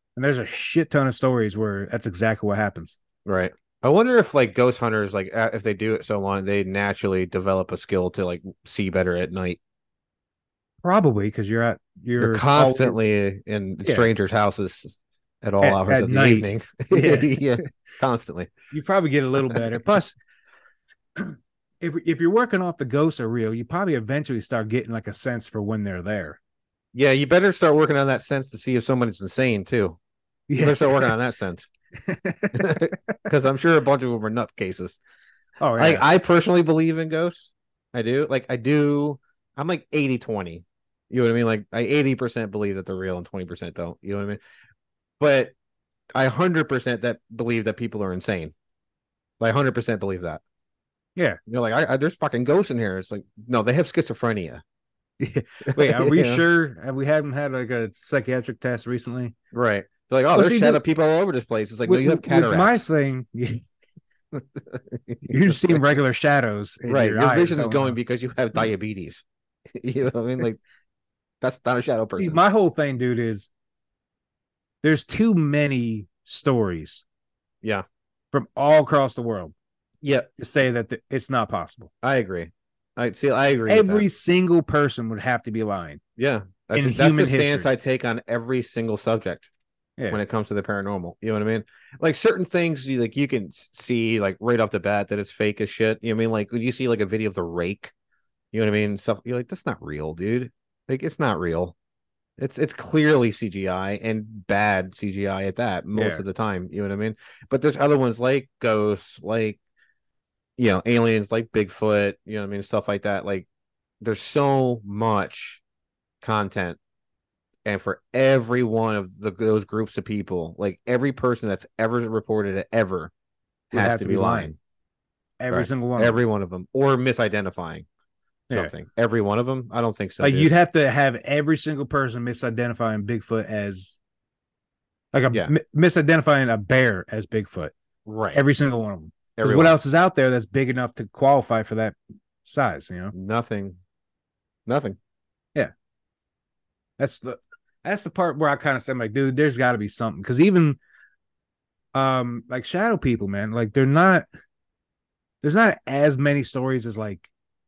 And there's a shit ton of stories where that's exactly what happens. Right. I wonder if like ghost hunters, like uh, if they do it so long, they naturally develop a skill to like see better at night. Probably because you're at you're, You're, always- constantly in Yeah. strangers' houses at all At- hours at of the night. evening. Yeah. yeah. Constantly. you probably get a little better. Plus, if if you're working off the ghosts are real, you probably eventually start getting like a sense for when they're there. Yeah, you better start working on that sense to see if someone's insane too. You better start working on that sense. Because I'm sure a bunch of them are nutcases. oh, yeah. Like I personally believe in ghosts. I do. Like I do. I'm like 80 20. You know what I mean? Like I 80% believe that they're real and 20% don't. You know what I mean? But I 100% that believe that people are insane. Like 100% believe that. Yeah. You're like, I, I, there's fucking ghosts in here. It's like, no, they have schizophrenia. Wait, are we Yeah. sure? Have we haven't had like a psychiatric test recently? Right. They're like, oh, Well, there's see, shadow the- people all over this place. It's like, no, you have my cataracts. thing, you're just seeing regular shadows. in right. your, Your, eyes, vision is don't going you? because you have diabetes. you know what I mean? Like, that's not a shadow See, person. My whole thing, dude, is there's too many stories. Yeah. from all across the world yeah. to say that th- it's not possible. I agree. I see. I agree. with that. Every single person would have to be lying. yeah, that's, in that's the human stance history. I take on every single subject Yeah. when it comes to the paranormal. You know what I mean? Like certain things, you, like you can s- see like right off the bat that it's fake as shit. You know what I mean? Like when you see like a video of the rake, you know what I mean? Stuff you're like, that's not real, dude. Like it's not real. It's it's clearly CGI and bad CGI at that most Yeah. of the time. You know what I mean? But there's other ones like ghosts, like you know, aliens, like Bigfoot. You know what I mean? Stuff like that. Like there's so much content and for every one of the, those groups of people like every person that's ever reported it ever Would has have to, be lying, Every Right. single one. every one of them or misidentifying Yeah. something every one of them i don't think so like dude. you'd have to have every single person misidentifying Bigfoot as like a Yeah. mi- misidentifying a bear as Bigfoot. right Every single one of them. Because Everyone. what else is out there that's big enough to qualify for that size? You know, nothing nothing that's the that's the part where I kind of said, like, dude, there's got to be something. Because even um, like shadow people, man, like they're not there's not as many stories as like